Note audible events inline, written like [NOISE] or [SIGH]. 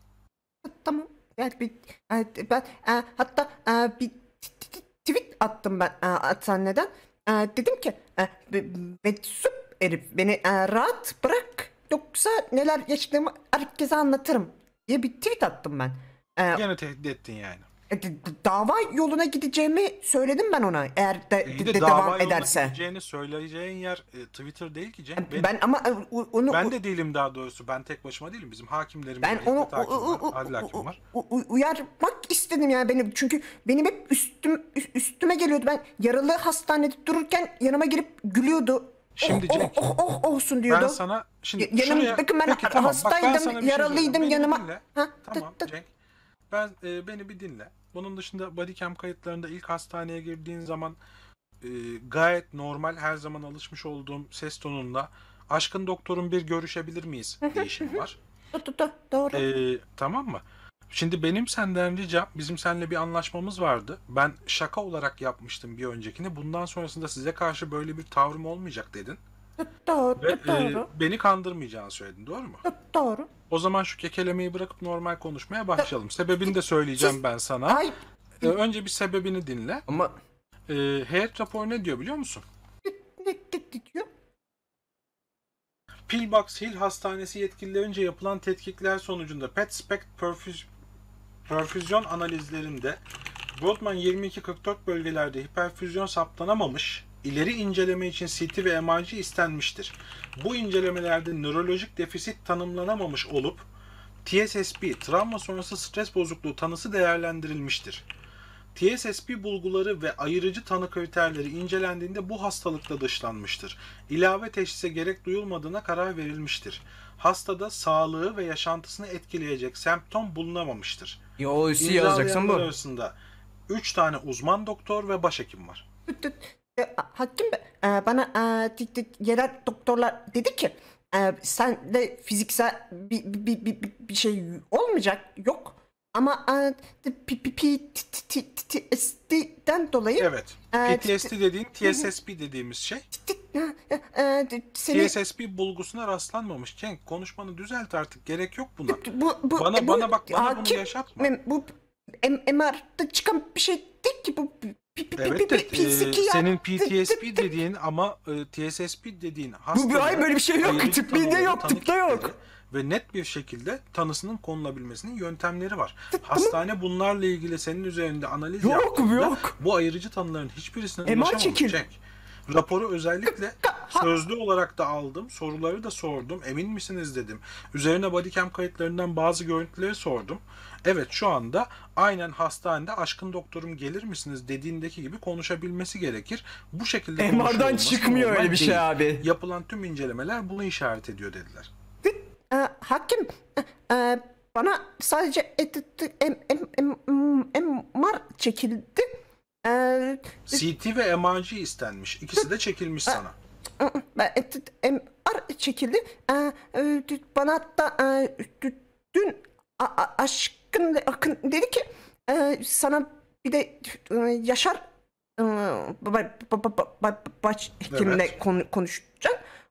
Tamam. Yani bir, e, ben e, hatta e, bir tweet attım ben e, hastaneden. E, dedim ki meczup herif beni e, rahat bırak yoksa neler yaşadığımı herkese anlatırım diye bir tweet attım ben. Gene tehdit ettin yani. E, dava yoluna gideceğimi söyledim ben ona eğer de, İyi de- de de dava devam ederse. gideceğini söyleyeceğin yer e, Twitter değil ki Cenk. Ben, Ben, ama e, onu ben de değilim daha doğrusu. Ben tek başıma değilim. Bizim hakimlerimiz Ben var. onu hakim u- u- var, Adil hakim var. u- u- uyarmak istedim yani benim çünkü benim hep üstüm üst- üstüme geliyordu ben yaralı hastanede dururken yanıma gelip gülüyordu. Şimdi oh, Cenk, oh, oh, oh olsun diyordu. Ben sana şimdi Ya- yanım- şuraya... bakın ben Peki, tamam. Bak, ben hastaydım, sana bir şey yaralıydım, yanıma- dinle. Ha, Tamam tık tık. Cenk. Ben e, beni bir dinle. Bunun dışında bodycam kayıtlarında ilk hastaneye girdiğin zaman e, gayet normal her zaman alışmış olduğum ses tonunda aşkın doktorum bir görüşebilir miyiz değişim var. [LAUGHS] Doğru. E, tamam mı? Şimdi benim senden ricam, bizim seninle bir anlaşmamız vardı. Ben şaka olarak yapmıştım bir öncekini. Bundan sonrasında size karşı böyle bir tavrım olmayacak dedin. [LAUGHS] doğru, Ve e, beni kandırmayacağını söyledin, doğru mu? doğru. O zaman şu kekelemeyi bırakıp normal konuşmaya başlayalım. Sebebini de söyleyeceğim ben sana. Ay Ee, önce bir sebebini dinle. Ama Ee, heyet raporu ne diyor biliyor musun? ne, diyor? Pillbox Hill Hastanesi yetkililerince yapılan tetkikler sonucunda PET spect perfüz- perfüzyon analizlerinde Brodmann 22-44 bölgelerde hiperfüzyon saptanamamış, ileri inceleme için CT ve MRG istenmiştir. Bu incelemelerde nörolojik defisit tanımlanamamış olup TSSP, travma sonrası stres bozukluğu tanısı değerlendirilmiştir. TSSP bulguları ve ayırıcı tanı kriterleri incelendiğinde bu hastalıkta dışlanmıştır. İlave teşhise gerek duyulmadığına karar verilmiştir. Hastada sağlığı ve yaşantısını etkileyecek semptom bulunamamıştır. yo üstü yazacaksın bu. arasında 3 tane uzman doktor ve başhekim var. Tut, tut. E, Hakim Bey, e, bana e, yerel doktorlar dedi ki e, sen de fiziksel bir, bir, bir, bir, şey olmayacak yok ama PTSD'den dolayı Evet. Ee, PTSD dediğin TSSP dediğimiz şey. TSSP bulgusuna rastlanmamış. Cenk konuşmanı düzelt artık. Gerek yok buna. bu, bu, Bana bana bak bana bunu yaşatma. Bu MR'da çıkan bir şey değil ki bu. Evet de e, senin PTSP dediğin ama e, TSSP dediğin Bu hasta. bir ay böyle bir şey yok. Tıbbinde yok, tıpta yok. Ve net bir şekilde tanısının konulabilmesinin yöntemleri var. Hastane bunlarla ilgili senin üzerinde analiz Yok, yaptığında yok. bu ayırıcı tanıların hiçbirisine çekil. Cenk. Raporu özellikle sözlü olarak da aldım. Soruları da sordum. Emin misiniz dedim. Üzerine bodycam kayıtlarından bazı görüntüleri sordum. Evet şu anda aynen hastanede aşkın doktorum gelir misiniz dediğindeki gibi konuşabilmesi gerekir. Bu şekilde MR'dan çıkmıyor öyle bir şey değil. abi. Yapılan tüm incelemeler bunu işaret ediyor dediler. E, hakim e, e, bana sadece MR çekildi. E, CT ve MRG istenmiş. İkisi de çekilmiş sana. et- MR çekildi. E, e, bana hatta e, dün aşkın akın dedi ki e, sana bir de e, Yaşar e, ba- ba- ba- ba- ba- başhekimle Evet. konu- konuşacaksın.